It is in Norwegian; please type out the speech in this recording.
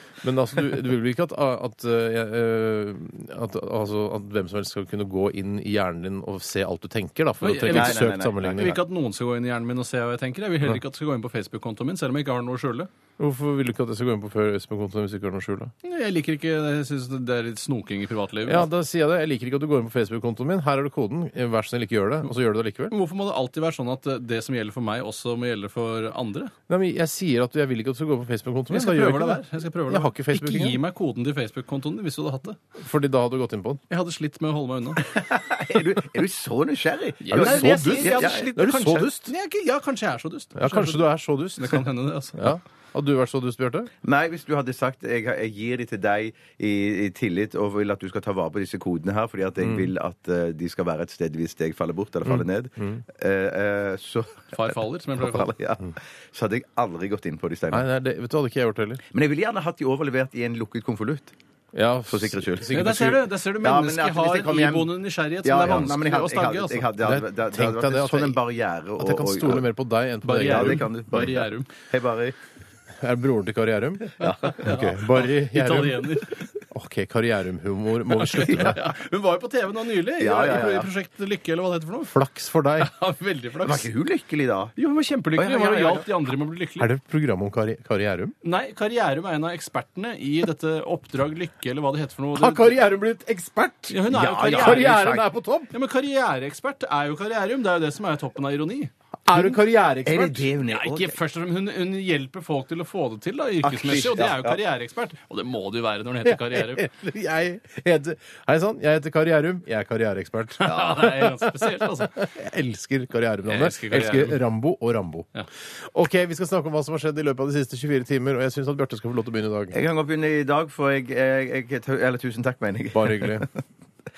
men altså, du, du vil vel ikke at, at, eh, jeg, eh, at, altså, at hvem som helst skal kunne gå inn i hjernen din og se alt du tenker, da, for Nei, å trekke nei, en nei, nei, søkt nei. Jeg vil sammenligning? ikke at noen skal gå inn i hjernen min og se hva jeg tenker. Jeg vil heller ikke at det skal gå inn på Facebook-kontoen min, selv om jeg ikke har noe å skjule. Hvorfor vil du ikke at jeg skal gå inn på Facebook-kontoen hvis du ikke har noe skjul? da? Jeg liker ikke Jeg syns det er litt snoking i privatlivet. Ja, da sier jeg det. Jeg liker ikke at du går inn på Facebook-kontoen min. Her er det koden. Eh, Vær så snill, ikke gjør det. Og så gjør du det allikevel. Men Hvorfor må det alltid være sånn at eh, det som gjelder for meg, også må gjelde for andre? Nei, men jeg sier at jeg vil ikke at du skal gå inn på Facebook-kontoen min. Jeg skal da gjør prøve det jeg ikke der. Jeg skal prøve Jeg det. har ikke Facebook ikke gi engang. meg koden til Facebook-kontoen din hvis du hadde hatt det. Fordi da hadde du gått inn på den. Jeg hadde slitt med å holde meg unna. Er du, er du så nysgjerrig? Er du Nei, så jeg- dust? jeg- Jeg hadde jeg- slitt- Er du så kanskje- dust? Nei, jeg er ikke- Ja, kanskje jeg er så dust. Ja, kanskje du er så dust. Det kan hende, det. altså. Ja. Hadde du vært så dust, Bjarte? Nei, hvis du hadde sagt jeg, jeg gir de til deg i, i tillit og vil at du skal ta vare på disse kodene her, fordi at jeg vil at eh, de skal være et sted hvis jeg faller bort eller faller ned, eh, eh, så, Far faller, som jeg pleier å kalle det. ja, så hadde jeg aldri gått inn på de Nei, steinene. nei det vet du, hadde ikke jeg gjort det heller. Men jeg ville gjerne hatt de overlevert i en lukket konvolutt. Ja, For sikkerhets skyld. Ja, sikkert der ser du, der ser du Ja, men mennesket at hvis jeg har kommer hjem- iboende nysgjerrighet som Ja, det er ja. Nei, men vanskelig jeg hadde- å stagge. Jeg altså. hadde, jeg hadde, det, det, Tenk det deg hadde vært det en at sånn jeg- en barriere. At jeg kan stole mer på deg enn på deg. Ja, Barrierum. det kan du. Barrierum. Hei, Barry. Er broren til Kari Gjerrum? Ja. Barry Gjerrum. Italiener. Å, OK, karrierehumor må vi slutte med. Hun var jo på TV nå nylig, Ja, ja, i- ja. i Prosjekt Lykke, eller hva det heter for noe. Flaks for deg. Ja, veldig Var flaks. ikke hun lykkelig da? Jo, hun var kjempelykkelig. Å, ja, Hun var ja, jo ja, hjalp de andre med å bli lykkelige. Er det program om karri karrierum? Nei, Karrierum er en av ekspertene i dette Oppdrag lykke, eller hva det heter for noe. Har karrierum blitt ekspert? Ja, hun er jo Ja, ja. karriere... Karrieren er på topp! Ja, men karriereekspert er jo karrierum. Det er jo det som er toppen av ironi. Er du karriereekspert? det hun Ja, ikke først og fremst, hun, hun hjelper folk til å få det til da, yrkesmessig, shit, og det ja, er jo ja. karriereekspert. Og det må det jo være når den heter karriere. Jeg heter Hei sann, jeg heter Karrierum. Jeg er karriereekspert. Ja, det er ganske spesielt, altså. Jeg elsker Jeg karrieremnavnet. elsker Jeg elsker karrierenavnet. Rambo og Rambo. Ja. Ok, Vi skal snakke om hva som har skjedd i løpet av de siste 24 timer, og jeg syns at Bjarte skal få lov til å begynne i dag. Jeg kan godt begynne i dag, for jeg, jeg, jeg Eller tusen takk, mener jeg. Bare hyggelig.